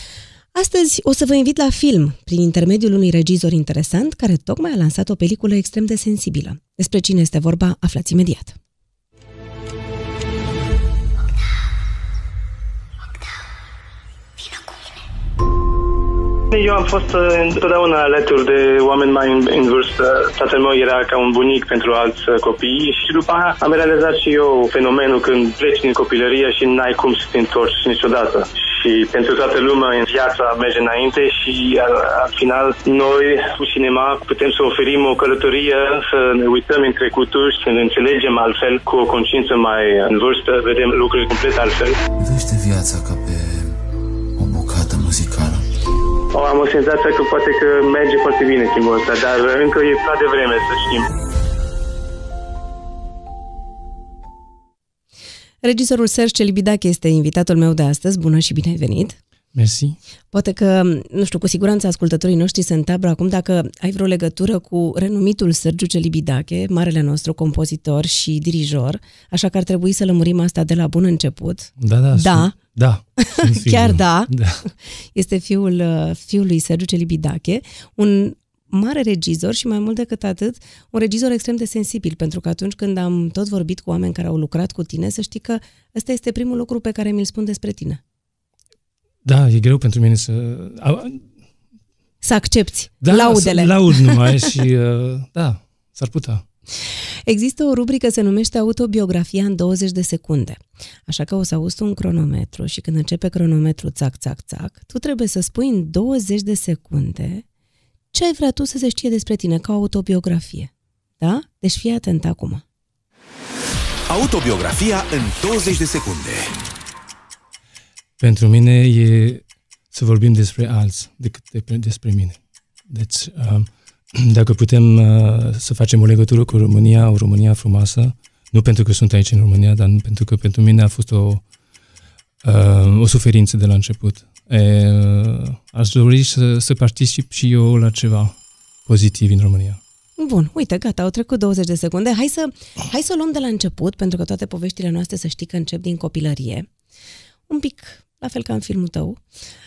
Astăzi o să vă invit la film, prin intermediul unui regizor interesant care tocmai a lansat o peliculă extrem de sensibilă. Despre cine este vorba, aflați imediat. Eu am fost uh, întotdeauna alături de oameni mai în, în vârstă. Tatăl meu era ca un bunic pentru alți uh, copii și după aia am realizat și eu fenomenul când pleci din copilărie și n-ai cum să te întorci niciodată. Și pentru toată lumea în viața merge înainte și al, al final noi cu cinema putem să oferim o călătorie, să ne uităm în trecuturi, să ne înțelegem altfel cu o conștiință mai în vârstă, vedem lucruri complet altfel. Privește viața ca pe o bucată muzicală. Am o senzație că poate că merge foarte bine timpul ăsta, dar încă e prea de vreme să știm. Regizorul Serge Celibidache este invitatul meu de astăzi. Bună și bine ai venit! Mersi. Poate că, nu știu, cu siguranță ascultătorii noștri se întreabă acum dacă ai vreo legătură cu renumitul Sergiu Celibidache, marele nostru compozitor și dirijor, așa că ar trebui să lămurim asta de la bun început. Da, da. Da. Sunt, da. sunt sigur. Chiar da. da. Este fiul, uh, fiul lui Sergiu Celibidache, un mare regizor și mai mult decât atât, un regizor extrem de sensibil, pentru că atunci când am tot vorbit cu oameni care au lucrat cu tine, să știi că ăsta este primul lucru pe care mi-l spun despre tine. Da, e greu pentru mine să... a- Să accepti Da, laudele. Să laud numai și... uh, Da, s-ar putea. Există o rubrică se numește Autobiografia în 20 de secunde. Așa că o să auzi tu un cronometru și când începe cronometru țac, țac, țac, tu trebuie să spui în 20 de secunde ce ai vrea tu să se știe despre tine ca autobiografie. Da? Deci fii atent acum. Autobiografia în 20 de secunde. Pentru mine e să vorbim despre alți decât de- despre mine. Deci, uh, dacă putem uh, să facem o legătură cu România, o România frumoasă, nu pentru că sunt aici în România, dar nu pentru că pentru mine a fost o, uh, o suferință de la început. E, uh, aș dori să, să particip și eu la ceva pozitiv în România. Bun, uite, gata, au trecut 20 de secunde. Hai să, hai să o luăm de la început, pentru că toate poveștile noastre să știi că încep din copilărie. Un pic, la fel ca în filmul tău.